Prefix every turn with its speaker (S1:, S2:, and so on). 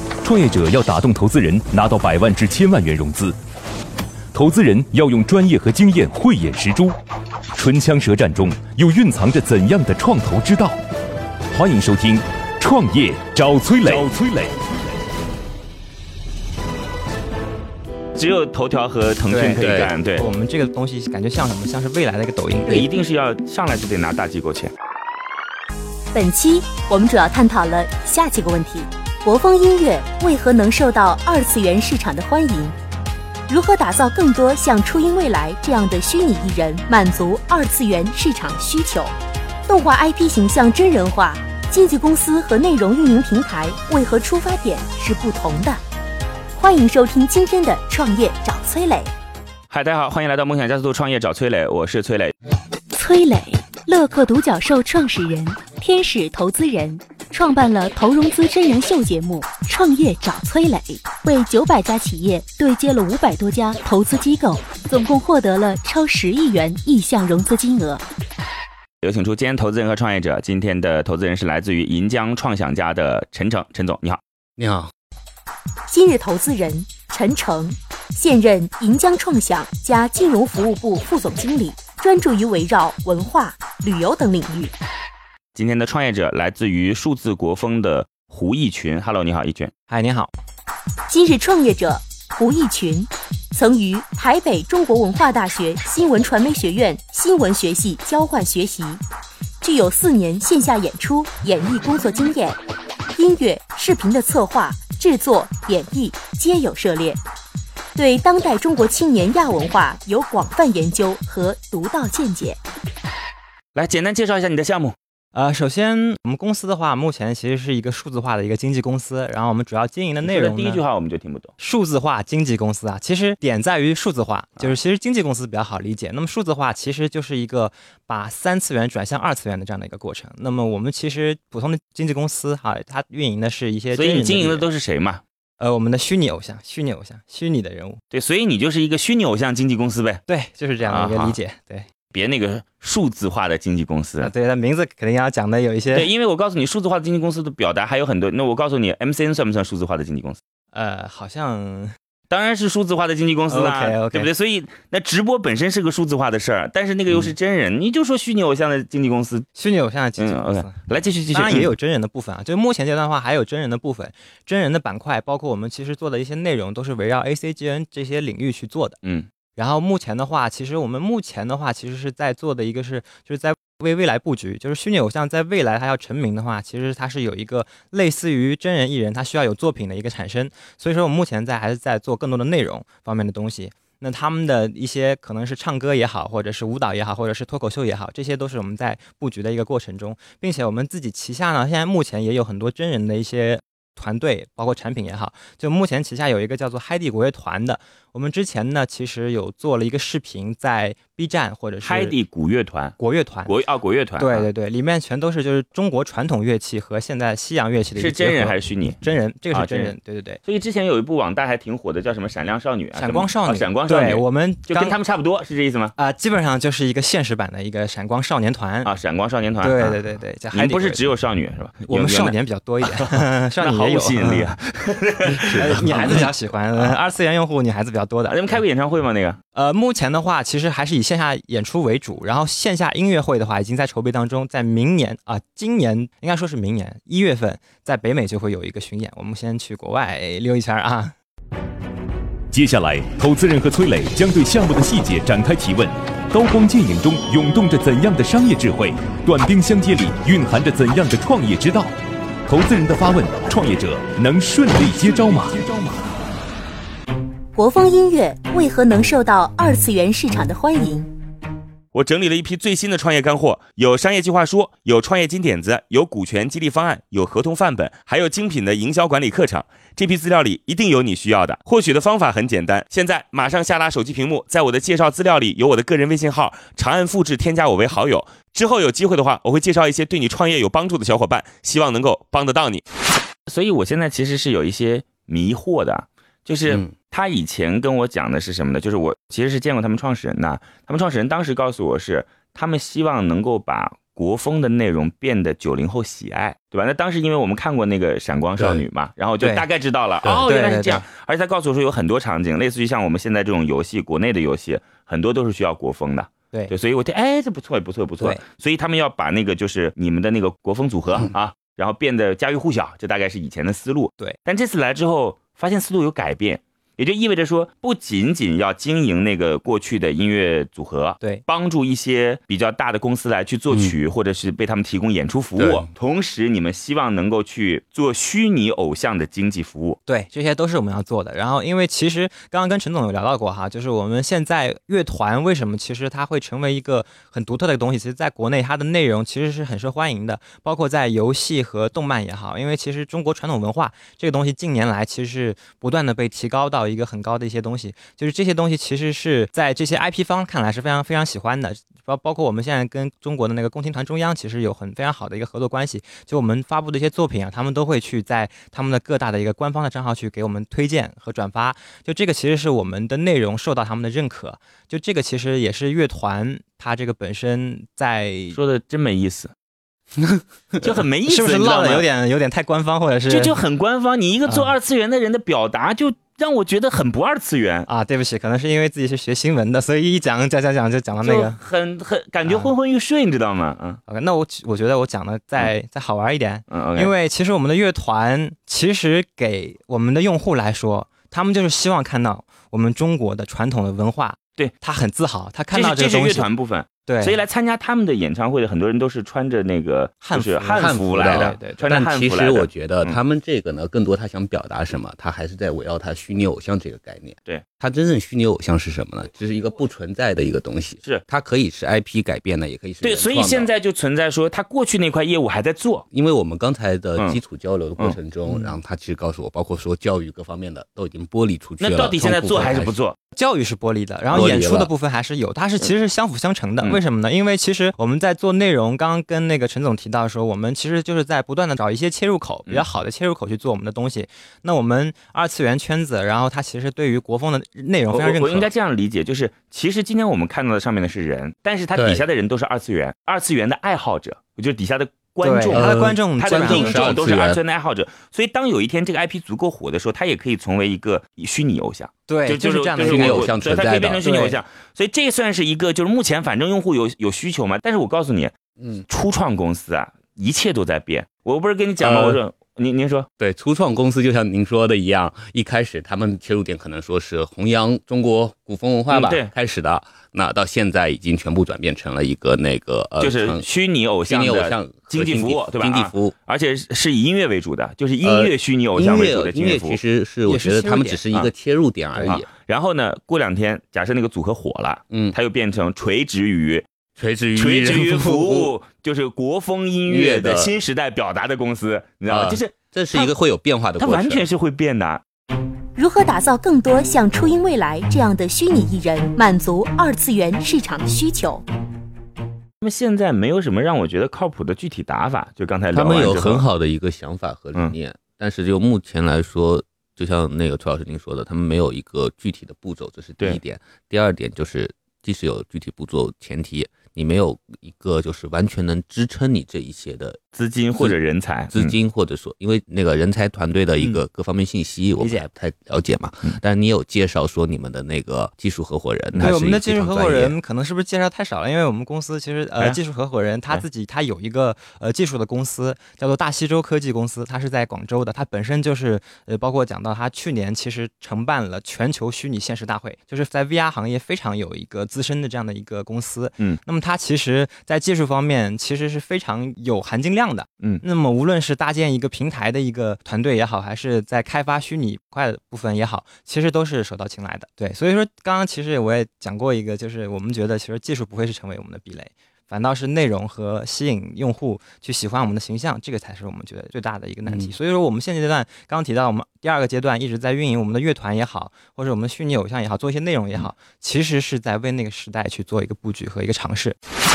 S1: 创业者要打动投资人拿到百万至千万元融资，投资人要用专业和经验慧眼识珠。唇枪舌战中又蕴藏着怎样的创投之道？欢迎收听《创业找崔磊》。
S2: 找崔磊。只有头条和腾讯可以干，对，
S3: 我们这个东西感觉像什么？像是未来的一个抖音。
S2: 对一定是要上来就得拿大机构钱。
S4: 本期我们主要探讨了下几个问题：国风音乐为何能受到二次元市场的欢迎？如何打造更多像初音未来这样的虚拟艺人，满足二次元市场需求？动画 IP 形象真人化，经纪公司和内容运营平台为何出发点是不同的？欢迎收听今天的《创业找崔磊》。
S2: 嗨，大家好，欢迎来到梦想加速度创业找崔磊，我是崔磊。
S4: 崔磊，乐客独角兽创始人，天使投资人，创办了投融资真人秀节目《创业找崔磊》，为九百家企业对接了五百多家投资机构，总共获得了超十亿元意向融资金额。
S2: 有请出今天投资人和创业者。今天的投资人是来自于银江创想家的陈诚，陈总你好。
S5: 你好，
S4: 今日投资人陈诚，现任银江创想加金融服务部副总经理，专注于围绕文化、旅游等领域。
S2: 今天的创业者来自于数字国风的胡一群，Hello，你好，一群。
S3: 嗨，你好，
S4: 今日创业者胡一群，曾于台北中国文化大学新闻传媒学院新闻学系交换学习，具有四年线下演出、演艺工作经验，音乐、视频的策划、制作、演绎皆有涉猎，对当代中国青年亚文化有广泛研究和独到见解。
S2: 来，简单介绍一下你的项目。
S3: 呃，首先我们公司的话，目前其实是一个数字化的一个经纪公司，然后我们主要经营的内
S2: 说的
S3: 容
S2: 第一
S3: 呢
S2: 句话我们就听不懂。
S3: 数字化经纪公司啊，其实点在于数字化，
S2: 啊
S3: 就是其实经纪公司比较好理解。那么数字化其实就是一个把三次元转向二次元的这样的一个过程。那么我们其实普通的经纪公司哈、它运营的是一些
S2: 所以
S3: 真
S2: 你
S3: 人
S2: 经营
S3: 艺
S2: 的
S3: 人
S2: 都是谁嘛？
S3: 呃我们的虚拟偶像、虚拟偶像、虚拟的人物，
S2: 对，所以你就是一个虚拟偶像经纪公司呗，
S3: 对，就是这样的一
S2: 啊
S3: 个
S2: 哈
S3: 理解。对
S2: 别那个数字化的经纪公司
S3: 啊，。对，它名字肯定要讲的有
S2: 对，
S3: 一些
S2: 因为我告诉你，数字化的经纪公司的表达还有很多。那我告诉你，MCN 算不算数字化的经纪公司？
S3: 呃，好像
S2: 当然是数字化的经纪公司啦
S3: OK，OK
S2: 对不对？所以那直播本身是个数字化的事儿，但是那个又
S3: 嗯
S2: 是真人，你就说虚拟偶像的经纪公司，
S3: 虚拟偶像的经纪
S2: 嗯
S3: 公司。
S2: ，OK，来继续继续，
S3: 当然也
S2: 嗯
S3: 有真人的部分啊，就目前阶段的话，还有真人的部分，真人的板块，包括我们其实做的一些内容，都是围绕 ACGN 这些领域去做的。
S2: 嗯，
S3: 然后目前的话，其实我们目前的话，其实是在做的一个是，就是在为未来布局，就是虚拟偶像在未来它要成名的话，其实它是有一个类似于真人艺人，它需要有作品的一个产生。所以说，我们目前在还是在做更多的内容方面的东西。那他们的一些可能是唱歌也好，或者是舞蹈也好，或者是脱口秀也好，这些都是我们在布局的一个过程中，并且我们自己旗下呢，现在目前也有很多真人的一些团队，包括产品也好，就目前旗下有一个叫做嗨帝国乐团的，我们之前呢其实有做了一个视频在 B 站或者是
S2: 嗨地古乐团，
S3: 国乐团，
S2: 国啊国乐团，
S3: 嗯对
S2: 啊
S3: 对对，里面全都是就是中国传统乐器和现在西洋乐器的一个
S2: 是真人还
S3: 是
S2: 是虚拟？
S3: 真人？这个
S2: 啊
S3: 是真
S2: 真
S3: 人，
S2: 人
S3: 对对对。
S2: 所以之前有一部网大还挺火的，叫什么《闪亮少女》啊，
S3: 闪光少
S2: 啊
S3: 女，
S2: 闪光少女，
S3: 对我们
S2: 就跟
S3: 刚
S2: 他们差不多，是这意思吗？
S3: 啊、基本上就是一个现实版的一个闪光少年团。
S2: 啊，闪光少年团，
S3: 嗯对
S2: 啊
S3: 对对，对，叫
S2: 你
S3: 海
S2: 们
S3: 底
S2: 不是
S3: 鬼
S2: 只有少女是吧？
S3: 我们
S2: 有
S3: 少，年比较多 一点，
S2: 有
S3: 少
S2: 那
S3: 女
S2: 毫
S3: 也
S2: 无
S3: 有
S2: 吸引 力。啊！啊
S3: 呃女孩子比较喜 欢，呃二次元用户女孩子比较多的。
S2: 你们开过演唱会吗？那个
S3: 呃，目前的话，其实还是以线下演出为主，然后线下音乐会的话，已经在筹备当中，在明年啊、今年应该说是明年一月份，在北美就会有一个巡演，我们先去国外溜一圈儿啊。
S1: 接下来，投资人和崔磊将对项目的细节展开提问。刀光剑影中涌动着怎样的商业智慧？短兵相接里蕴含着怎样的创业之道？投资人的发问，创业者能顺利接招吗？
S4: 国风音乐为何能受到二次元市场的欢迎？
S2: 我整理了一批最新的创业干货，有商业计划书，有创业金点子，有股权激励方案，有合同范本，还有精品的营销管理课程。这批资料里一定有你需要的。获取的方法很简单，现在马上下拉手机屏幕，在我的介绍资料里有我的个人微信号，长按复制添加我为好友。之后有机会的话，我会介绍一些对你创业有帮助的小伙伴，希望能够帮得到你。所以我现在其实是有一些迷惑的，就是
S5: 嗯
S2: 他以前跟我讲的是什么呢？就是我其实是见过他们创始人的，他们创始人当时告诉我是，他们希望能够把国风的内容变得九零后喜爱，对吧？那当时因为我们看过那个《闪光少女》嘛，然后就
S3: 对
S2: 大概知道了，
S5: 对
S2: 哦，
S3: 对
S2: 原来是
S3: 对
S2: 这样
S3: 对。
S2: 而且他告诉我说，有很多场景，类似于像我们现在这种游戏，国内的游戏很多都是需要国风的。
S3: 对
S2: 对，所以我觉得哎，这不错，不错，不错
S3: 对。
S2: 所以他们要把那个就是你们的那个国风 组合啊，然后变得家喻户晓，这大概是以前的思路。
S3: 对，
S2: 但这次来之后，发现思路有改变，也就意味着说，不仅仅要经营那个过去的音乐组合，
S3: 对
S2: 帮助一些比较大的公司来去作曲，
S3: 嗯
S2: 或者是为他们提供演出服务
S5: 对，
S2: 同时你们希望能够去做虚拟偶像的经济服务。
S3: 对，这些都是我们要做的。然后，因为其实刚刚跟陈总有聊到过哈，就是我们现在乐团为什么其实它会成为一个很独特的东西，其实在国内它的内容其实是很受欢迎的，包括在游戏和动漫也好，因为其实中国传统文化这个东西近年来其实是不断的被提高到一个很高的一些东西，就是这些东西其实是在这些 IP 方看来是非常非常喜欢的，包包括我们现在跟中国的那个共青团中央其实有很非常好的一个合作关系，就我们发布的一些作品啊，他们都会去在他们的各大的一个官方的账号去给我们推荐和转发，就这个其实是我们的内容受到他们的认可，就这个其实也是乐团它这个本身在。
S2: 说的真没意思， 就很没意思，
S3: 是不是
S2: 你知道
S3: 唠的
S2: 吗
S3: 有点有点太官方，或者是
S2: 这就很官方。你一个做
S3: 啊
S2: 二次元的人的表达，就让我觉得很不二次元，
S3: 啊？对不起，可能是因为自己是学新闻的，所以一讲讲讲讲就讲到啊那
S2: 就
S3: 个。啊
S2: 很很感觉昏昏欲睡，你知道吗？嗯
S3: OK，那我我觉得我讲的再、再好玩一点，
S2: 嗯，OK，
S3: 因为其实我们的乐团其实给我们的用户来说，他们就是希望看到我们中国的传统的文化，
S2: 对
S3: 他很自豪，他看
S2: 这
S3: 到
S2: 是这
S3: 个
S2: 是
S3: 东
S2: 乐
S3: 西，
S2: 团部分，
S3: 对，
S2: 所以来参加他们的演唱会的很多人都是穿着那个
S3: 汉
S2: 就是
S3: 服
S2: 汉
S5: 汉
S2: 服
S5: 服
S2: 来的，
S5: 的
S3: 对对对
S2: 穿着
S5: 但
S2: 汉
S5: 其
S2: 服来
S5: 实我
S2: 的。
S5: 觉得
S2: 嗯
S5: 他们这个呢，更多他想表达什么，他还是在围绕他虚拟偶像这个概念。
S2: 对，
S5: 他真正虚拟偶像是什么呢？这是一个不存在的一个东西，
S2: 是
S5: 它可以是 IP 改编的，也可以是
S2: 对，
S5: 原
S2: 所以
S5: 创的
S2: 现。在就存在说，他过去那块业务还在做，
S5: 因为我们刚才的
S2: 嗯
S5: 基础交流的过程中，然后他其实告诉我，包括说教育各方面的都已经剥离出去
S2: 那
S5: 了。
S2: 到底现在
S5: 从
S2: 做
S5: 部分
S2: 还是
S5: 开
S2: 不
S5: 始？
S2: 做？
S3: 教育是剥离的，然后
S5: 剥离
S3: 演出的
S5: 了嗯
S3: 部分还是有，它是其实是相辅相成的。
S2: 嗯
S3: 为什么呢？因为其实我们在做内容，刚刚跟那个陈总提到说，我们其实就是在不断的找一些切入口，
S5: 嗯
S3: 比较好的切入口去做我们的东西。那我们二次元圈子，然后它其实对于国风的内容
S2: 我
S3: 非常认
S2: 我
S3: 可。
S2: 我应该这样理解，就是其实今天我们看到的上面的是人，但是他
S5: 对
S2: 底下的人都是二次元，二次元的爱好者，我就是底下的观众，
S3: 对他的
S5: 呃
S3: 观众
S2: 他
S3: 基本
S2: 的
S5: 观
S3: 上
S2: 听
S5: 众
S2: 众都是
S5: 是
S2: 二
S5: 二
S2: 次
S5: 次
S2: 元的爱好者，所以当有一天这个 IP 足够火的时候，它也可以成为一个虚拟偶像，
S3: 对，
S2: 就是
S3: 这样的
S2: 就
S3: 一
S2: 是
S3: 个
S5: 虚拟
S2: 我
S5: 偶像
S2: 对，它
S5: 存在
S2: 可以
S5: 的
S2: 变成虚拟偶像，所以这算是一个就是目前反正用户有有需求嘛，但是我告诉你，
S5: 嗯，
S2: 初创公司啊，一切都在变，我不是跟你讲吗？
S5: 呃
S2: 我说您您说
S5: 对，初创公司就像您说的一样，一开始他们切入点可能说是弘扬中国古风文化吧，
S2: 嗯对
S5: 开始的。那到现在已经全部转变成了一个那个呃，
S2: 就是
S5: 成
S2: 虚拟偶
S5: 虚
S2: 像
S5: 拟偶
S2: 的。
S5: 像和
S2: 经济服务对吧
S5: 经济
S2: 啊
S5: 服务，
S2: 而且是是以音乐为主的，就是音
S5: 呃
S2: 乐虚拟偶像
S5: 音
S2: 为主的
S5: 乐
S2: 经
S5: 音
S2: 济
S5: 乐
S2: 服务。
S5: 其实是我
S3: 也是
S5: 觉得
S3: 切
S5: 他
S3: 入
S5: 们
S3: 点
S5: 只是一个切入点而
S2: 啊
S5: 已，
S2: 然后呢，过两天假设那个组合火了，
S5: 嗯
S2: 它又变成垂直于
S5: 垂直于
S2: 垂直于服
S5: 务，
S2: 务，就是国风音乐
S5: 音乐
S2: 的
S5: 的
S2: 新时代表达的公司，你知道吗？
S5: 啊
S2: 就是
S5: 这是一个会有变化的
S2: 它
S5: 过程，
S2: 完全是会变的。
S4: 如何打造更多像初音未来这样的虚拟艺人，满足二次元市场的需求？
S2: 那么现在没有什么让我觉得靠谱的具体打法，就刚才聊
S5: 他
S2: 完
S5: 们有
S2: 之后嗯
S5: 很，好的一个想法和理念，但是就目前来说，就像那个崔老师您说的，他们没有一个具体的步骤，这是第
S2: 对
S5: 一点。第二点就是，即使有具体步骤，前提你没有一个就是完全能支撑你这一些的
S2: 资金或者人才，
S5: 资
S2: 嗯
S5: 金，或者说因为那个人才团队的一个各方面信息，我
S3: 嗯理
S5: 们
S3: 解嗯
S5: 还不太了解嘛。但你有介绍说你们的那个技术合伙人，
S3: 对
S5: 他是
S3: 我们的
S5: 一个
S3: 技术
S5: 非常
S3: 合伙
S5: 专业
S3: 人可能是不是介绍太少了？因为我们公司其实
S2: 哎
S3: 呃，技术合伙人他
S2: 哎
S3: 自己他有一个呃技术的公司，叫做大西洲科技公司，它是在广州的。它本身就是呃，包括讲到它去年其实承办了全球虚拟现实大会，就是在 VR 行业非常有一个资深的这样的一个公司。
S2: 嗯，
S3: 那么它其实在技术方面其实是非常有含金量的。
S2: 嗯
S3: 那么无论是搭建一个平台的一个团队也好，还是在开发虚拟块的部分也好，其实都是手到擒来的。对，所以说刚刚其实我也讲过一个，就是我们觉得其实技术不会是成为我们的壁垒，反倒是内容和吸引用户去喜欢我们的形象，这个才是我们觉得最大的一个难题。所以说我们现阶段刚刚提到，我们第二个阶段一直在运营我们的乐团也好，或者我们的虚拟偶像也好，做一些内容也好，其实是在为那个时代去做一个布局和一个尝试。